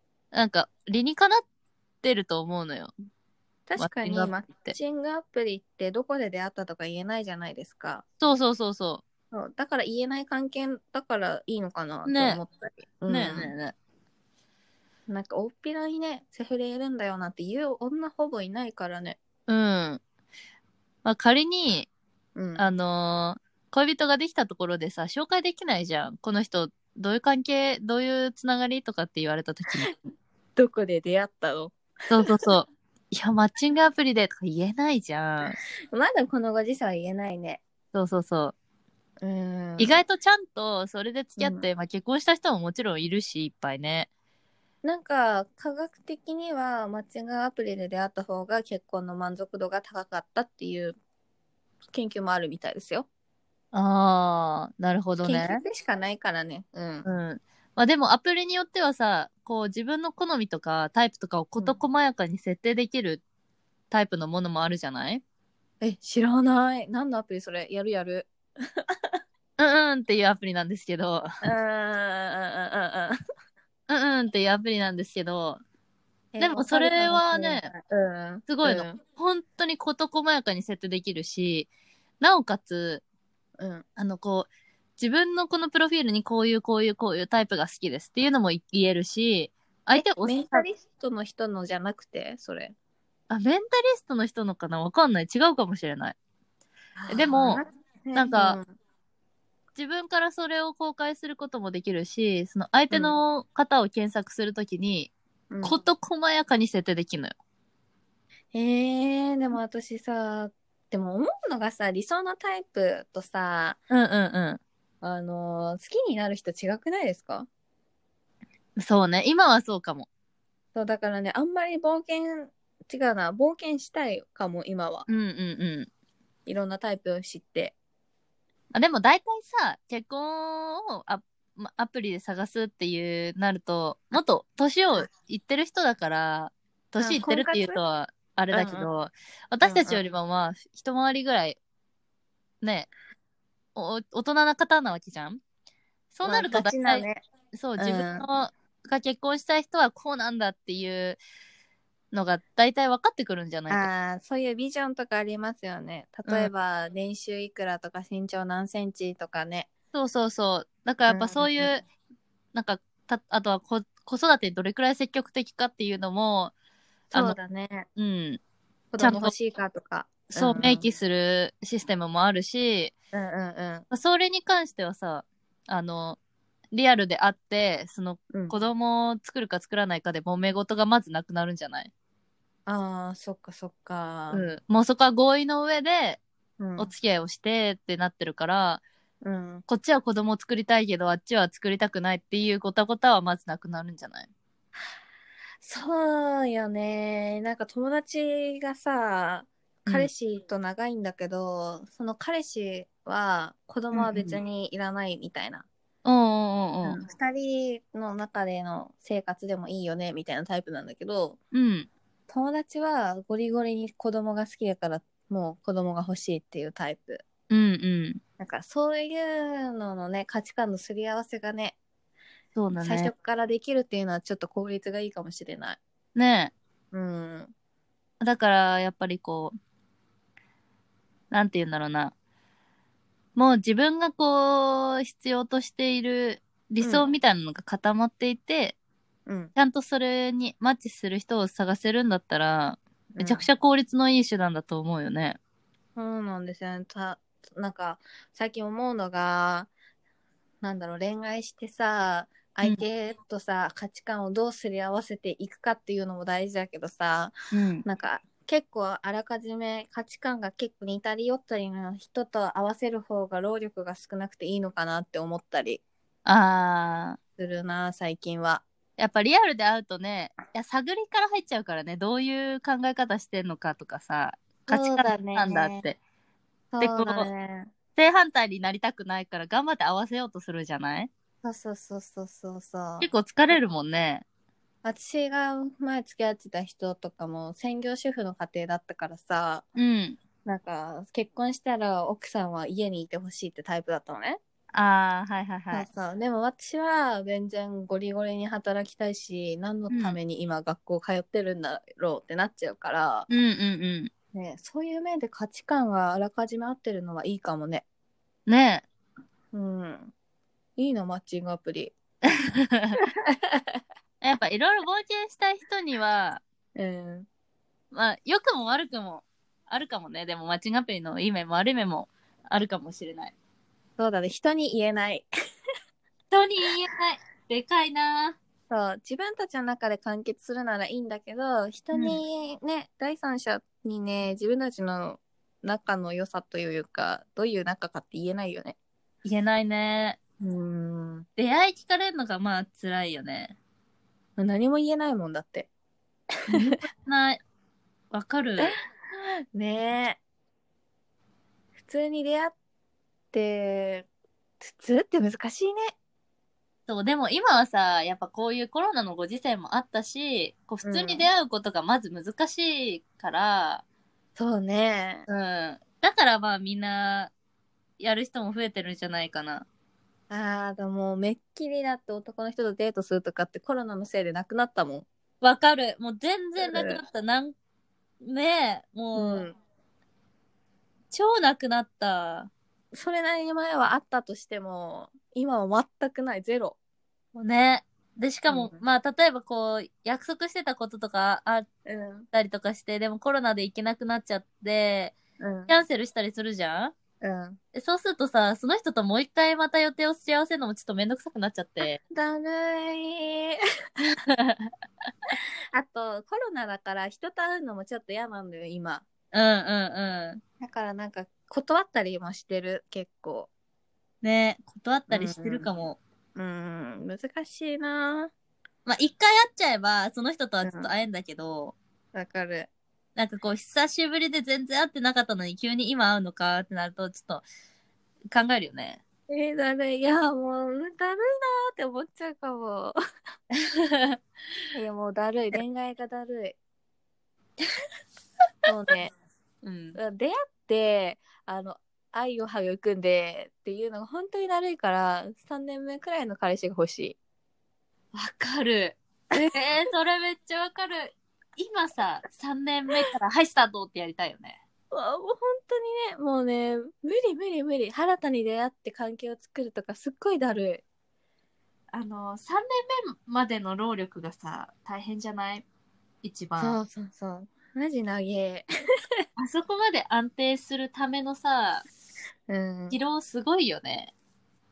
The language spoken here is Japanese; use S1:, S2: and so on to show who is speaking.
S1: なんか理にかなってると思うのよ。
S2: 確かに
S1: マ
S2: マ
S1: ッ
S2: ッチングアプリってどこで出会ったとか言えないじゃないですか
S1: そうそうそうそ
S2: そうだから言えない関係だからいいのかなと
S1: ね
S2: 思ったり、
S1: う。ねえねえね
S2: うんなんか大っぴらにねセフレいるんだよなって言う女ほぼいないからね
S1: え。うん。まあ仮に、
S2: うん
S1: あのー恋人ができたところでさ、紹介できないじゃん。この人、どういう関係、どういうつながりとかって言われた時に。
S2: どこで出会ったの
S1: そうそうそう。いや、マッチングアプリでとか言えないじゃん。
S2: まだこのご時世は言えないね
S1: そうそうそう。
S2: うん
S1: 意外とちゃんと、それで付き合って、まあ結婚した人ももちろんいるし、いっぱいね。
S2: なんか科学的にはマッチングアプリで出会った方が結婚の満足度が高かったっていう研究もあるみたいですよ、
S1: あー、なるほど
S2: 研
S1: ね
S2: 究。でしかないからねうん
S1: うん。まあでもアプリによってはさ、こう自分の好みとかタイプとかを事細やかに設定できるタイプのものもあるじゃない
S2: え知らない何のアプリそれやるやる
S1: うんうんっていうアプリなんですけど。
S2: うんうんうんうんうん
S1: うんうんっていうアプリなんですけど、
S2: え
S1: でもそれはね、
S2: うん、
S1: すごいの本当に事細やかに設定できるし、なおかつ、
S2: うん。うん。
S1: あの、こう、自分のこのプロフィールにこういうこういうこういうタイプが好きですっていうのも言えるし、相手を
S2: メンタリストの人のじゃなくて、それ。
S1: あ、メンタリストの人のかなわかんない。違うかもしれない。えでも
S2: あー、
S1: なんか自分からそれを公開することもできるし、その相手の方を検索するときに、
S2: うん、うん
S1: 事細やかに設定できるのよ。
S2: えー、でも私さ、でも思うのがさ、理想のタイプとさ、
S1: うんうんう
S2: あのー好きになる人違くないですか
S1: ん。そうね。今はそうかも。
S2: そう、だからね、あんまり冒険、違うな、冒険したいかも、今は。
S1: うんうんうん。
S2: いろんなタイプを知って。
S1: あでも大体さ、結婚をア,、ま、アプリで探すっていうなると、もっと年をいってる人だから、年いってるっていうとはあれだけど、
S2: うん
S1: 私たちよりもまあ、一回りぐらい、ね、お大人な方なわけじゃんそうなると
S2: まあ
S1: 大
S2: ガチ
S1: 体、
S2: なね。
S1: そう、
S2: ん
S1: 自分の、が結婚したい人はこうなんだっていうのが大体分かってくるんじゃないか。
S2: ああ、そういうビジョンとかありますよね。例えば、年収いくらとか身長何センチとかね。
S1: そうそうそう。だからやっぱそういう、
S2: うんうんうん
S1: なんか、たあとはこ子育てにどれくらい積極的かっていうのも、あの
S2: そうだね。
S1: うん、
S2: 子
S1: ちゃんと
S2: 供欲しいかとか。
S1: そう明記
S2: す
S1: するシステムもあるし、
S2: る。うんうんうん。
S1: それに関してはさ、あの、リアルであってその
S2: うん
S1: 子供を作るか作らないかで揉め事がまずなくなるんじゃない、
S2: ああ、そっかそっか
S1: う。ん、もうそこは合意の上で
S2: うん
S1: お付き合いをしてってなってるから、
S2: うん。
S1: こっちは子供を作りたいけどあっちは作りたくないっていうごたごたはまずなくなるんじゃない
S2: そうよね。なんか友達がさ、彼氏と長いんだけど、その彼氏は子供は別にいらないみたいな。
S1: うんうんうんうん
S2: 二人の中での生活でもいいよねみたいなタイプなんだけど、
S1: うん
S2: 友達はゴリゴリに子供が好きだからもう子供が欲しいっていうタイプ。
S1: うんうん
S2: なんかそういうののね価値観のすり合わせがね
S1: そうだ
S2: 最
S1: ね
S2: 初からできるっていうのはちょっと効率がいいかもしれない。
S1: ねえ
S2: うん。
S1: だからやっぱりこうなんて言うんだろうなもう自分がこう必要としている理想みたいなのが固まっていて、
S2: うん。
S1: ちゃんとそれにマッチする人を探せるんだったらめちゃくち
S2: ゃ。
S1: ゃ効率のいい手段だと思うよね。
S2: そうなんですよね。たなんか最近思うのがなんだろう恋愛してさ相手とさ、価値観をどうすり合わせていくかっていうのも大事だけどさ
S1: うん、
S2: なんか結構あらかじめ価値観が結構似たり寄ったりの人と合わせる方が労力が少なくていいのかなって思ったり
S1: あー
S2: するな最近は。
S1: やっぱリアルで会うとねいや探りから入っちゃうからねどういう考え方してんのかとかさ価値観なんだって
S2: そうだ
S1: で
S2: ねそうだ
S1: こ
S2: ね。
S1: 正反対になりたくないから頑張って合わせようとするじゃない
S2: そうそうそうそうそうそう。
S1: 結構疲れるもんね。
S2: 私が前付き合ってた人とかも専業主婦の家庭だったからさ、
S1: うん。
S2: なんか結婚したら奥さんは家にいてほしいってタイプだったのね。
S1: ああ、はいはいはい。
S2: そうそう。でも私は全然ゴリゴリに働きたいし、何のために今学校通ってるんだろうってなっちゃうから、
S1: うんうん
S2: ね、そういう面で価値観があらかじめ合ってるのはいいかもね。
S1: うん。ね
S2: うん。いいのマッチングアプリ。
S1: え。やっぱいろいろ冒険したい人には、
S2: うん。
S1: まあ、良くも悪くもあるかもね。でもマッチングアプリのいい面も悪い面もあるかもしれない。
S2: そうだね。人に言えない。
S1: 人に言えない。でかいな
S2: そう自分たちの中で完結するならいいんだけど人にね、第三者にね自分たちの仲の良さというかどういう仲かって言えないよね。
S1: 言えないね。
S2: うん
S1: 出会い聞かれるのがまあ辛いよね。
S2: 何も言えないもんだって。
S1: ない。わかる。
S2: ねえ普通に出会って普通って難しいね。
S1: そう、でも今はさ、やっぱこういうコロナのご時世もあったし、こう普通に出会うことがまず難しいから、
S2: そうね。
S1: うん。だからまあみんな、やる人も増えてるんじゃないかな。
S2: ああでもめっきりだって男の人とデートするとかってコロナのせいでなくなったもん。
S1: わかる。もう全然なくなった。なん、ねえ、もう、
S2: うん
S1: 超なくなった。
S2: それなりに前はあったとしても今は全くないゼロ。
S1: もうね。で、しかも、
S2: うん
S1: まあ例えばこう、約束してたこととかあっ
S2: うん
S1: たりとかして、でもコロナで行けなくなっちゃって、
S2: うん
S1: キャンセルしたりするじゃん
S2: うん
S1: でそうするとさ、その人ともう一回また予定をし合わせるのもちょっとめんどくさくなっちゃって。
S2: だるいあとコロナだから人と会うのもちょっと嫌なんだよ今
S1: うんうんう
S2: だからなんか断ったりもしてる結構
S1: ん。ね断ったりしてるかも。
S2: うん難しいな
S1: まあ、一回会っちゃえば、その人とはちょっと会えんだけど、
S2: わかる
S1: なんかこう、久しぶりで全然会ってなかったのに、急に今会うのかってなると、ちょっと、考えるよね。
S2: えー、だるいいやもうだるいなーって思っちゃうかもいやもうだるい恋愛がだるい そうね
S1: うん。
S2: 出会ってあの愛を育んでっていうのが本当にだるいから3年目くらいの彼氏が欲しい。
S1: わかる。えー、それめっちゃわかる。今さ、3年目から、はい、スタートってやりたいよね。
S2: うわもう本当にねもうね無理無理無理新たに出会って関係を作るとかすっごいだる
S1: あの、3年目までの労力がさ、大変じゃない一
S2: い。
S1: 番。
S2: うそうそう。マジ長え。
S1: あそこまで安定するためのさ、
S2: うん
S1: 疲労すごいよね。